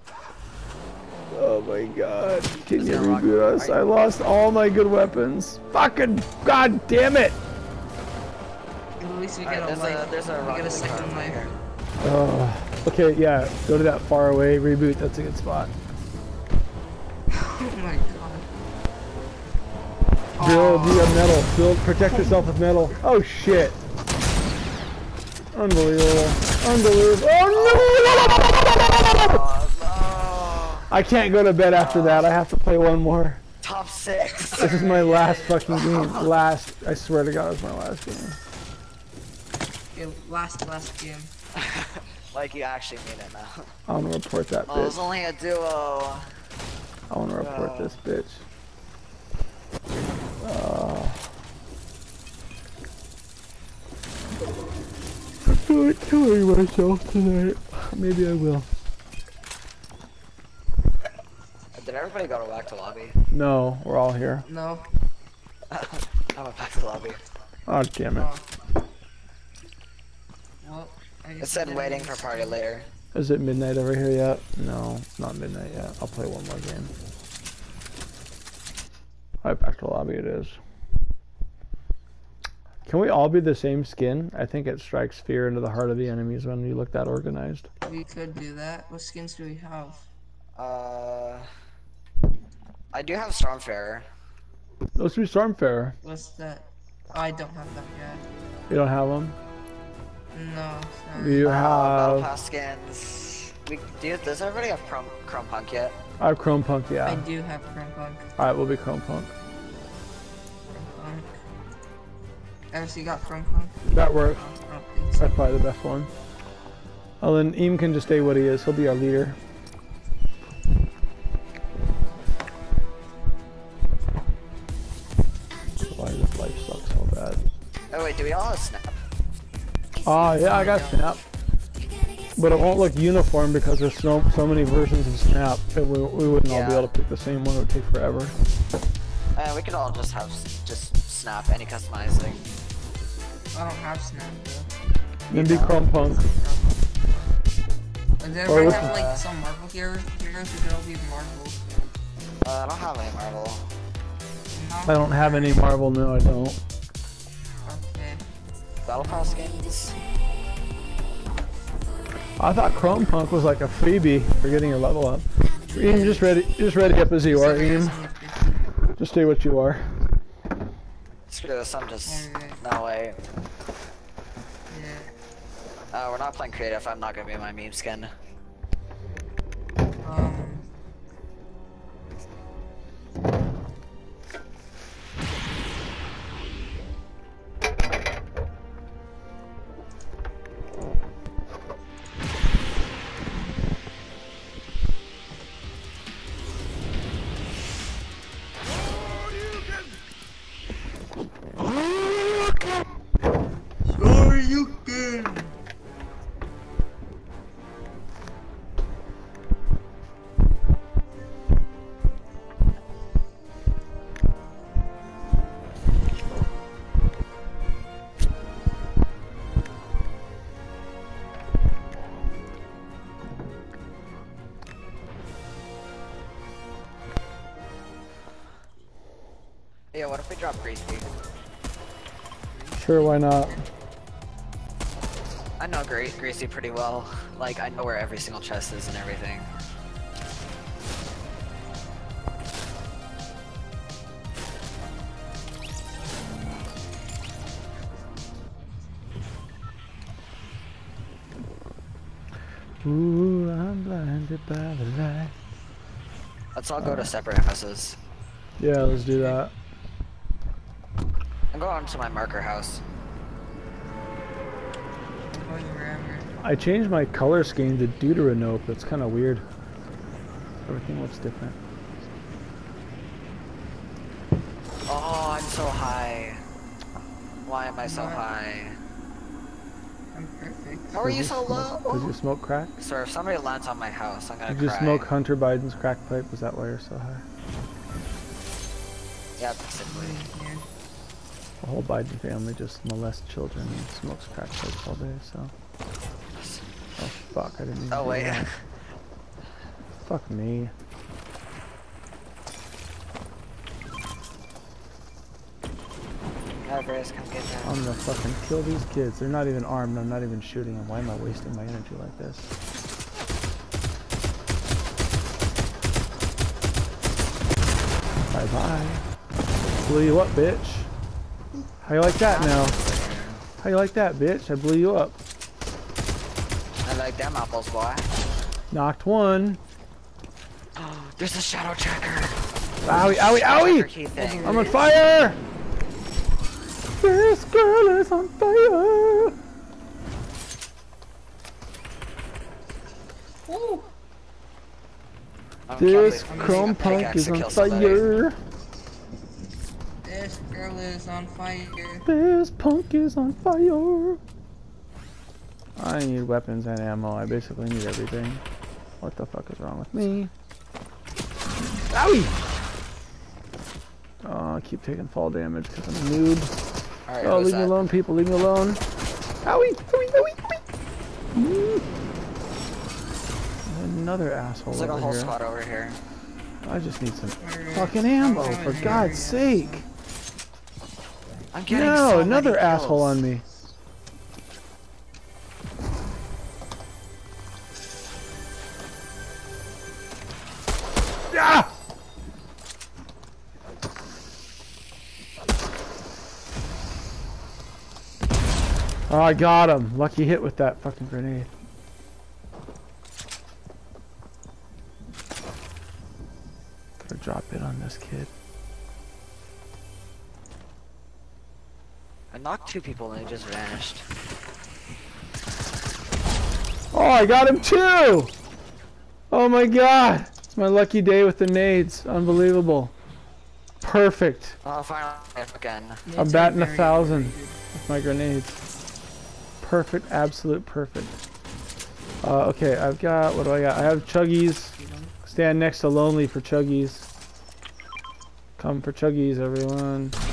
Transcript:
Oh my god, can you Is there rock- reboot us? I lost all my good weapons. Fucking god damn it! At least we Alright, get a there's life. a there's a we rocket get a second life. here. Oh, okay, yeah. Go to that far away reboot. That's a good spot. Oh my god. Build, you have metal. Build, protect yourself with metal. Oh shit! Unbelievable! Unbelievable! Oh no! Oh I can't go to bed after that. I have to play one more. Top six. This is my last fucking game. Last. I swear to God, it's my last game. Okay, last, last game. like you actually mean it now. I want to report that Oh, it's bitch. only a duo. I want to report no. this bitch. Uh, I feel like killing myself tonight. Maybe I will. Did everybody go to back to lobby? No, we're all here. No. I went back to lobby. Oh damn it! Oh. It said waiting for party later. Is it midnight over here yet? No, it's not midnight yet. I'll play one more game. Alright, back to the lobby it is. Can we all be the same skin? I think it strikes fear into the heart of the enemies when you look that organized. We could do that. What skins do we have? Uh, I do have Stormfarer. Let's do Stormfarer. What's that? I don't have that yet. You don't have them? No, sorry. You Uh, Battle have... Pass skins. We do. Does everybody have Chrome, Chrome Punk yet? I have Chrome Punk, yeah. I do have Chrome Punk. Alright, we'll be Chrome Punk. Chrome Punk. Ever you got Chrome Punk? That works. Oh, I don't think so. That's probably the best one. Oh, then Eem can just stay what he is. He'll be our leader. Why this life sucks so bad? Oh wait, do we all have Snap? Oh, yeah, I got Snap. But it won't look uniform because there's so so many versions of Snap. That we, we wouldn't all be able to pick the same one. It would take forever. Uh, we could all just have just Snap any customizing. I don't have Snap though. Then be Chrome Punk. Does Or everybody with- have like some Marvel heroes? Heroes who could all be Marvel? Uh, I don't have any Marvel. I don't have any Marvel. No, I don't. Okay. Battle Pass skins. I thought Chrome Punk was like a freebie for getting your level up. Eem, just ready, just ready up as you are, Eem. Just stay what you are. Screw this. I'm just. Alright. No way. Uh, we're not playing creative. I'm not gonna be my meme skin. What if we drop Greasy? Sure, why not? I know Gre Greasy pretty well. Like, I know where every single chest is and everything. Ooh, I'm blinded by the light. Let's all go to uh. separate houses. Yeah, let's do that. I'm going to my marker house. I changed my color scheme to Deuteranope. That's kind of weird. Everything looks different. Oh, I'm so high. Why am I so What? high? I'm perfect. How are you so smoke- low? Does you smoke crack? Sir, if somebody lands on my house, I'm gonna Did you cry. smoke Hunter Biden's crack pipe? Was that why you're so high? Yeah, basically. The whole Biden family just molests children and smokes crack pipes all day, so. Oh fuck, I didn't Oh wait. that. Fuck me. No, come get I'm gonna fucking kill these kids. They're not even armed. I'm not even shooting them. Why am I wasting my energy like this? Bye bye. Blew you up, bitch. How you like that now? How you like that, bitch? I blew you up. I like them apples, boy. Knocked one. Oh, There's a shadow tracker. Owie, owie, owie! tracker key thing. I'm on fire! This girl is on fire! Ooh. This chrome punk is on fire! This is on fire. This punk is on fire! I need weapons and ammo. I basically need everything. What the fuck is wrong with me? Owie! Oh, I keep taking fall damage because I'm a noob. Alright, Oh, who's leave me alone, people. Leave me alone. Owie! Owie! Owie! owie. Another asshole There's like a over whole here. squad over here. I just need some uh, fucking ammo, going for here, God's guys. sake. I'm getting No, so another asshole on me. Ah! Oh, I got him. Lucky hit with that fucking grenade. Gotta drop it on this kid. Knocked two people and they just vanished. Oh, I got him too! Oh my god! It's my lucky day with the nades. Unbelievable. Perfect. Oh, finally, again. I'm Nades are batting a thousand underrated. with my grenades. Perfect, absolute perfect. Uh, okay, I've got, what do I got? I have chuggies. Stand next to Lonely for chuggies. Come for chuggies, everyone.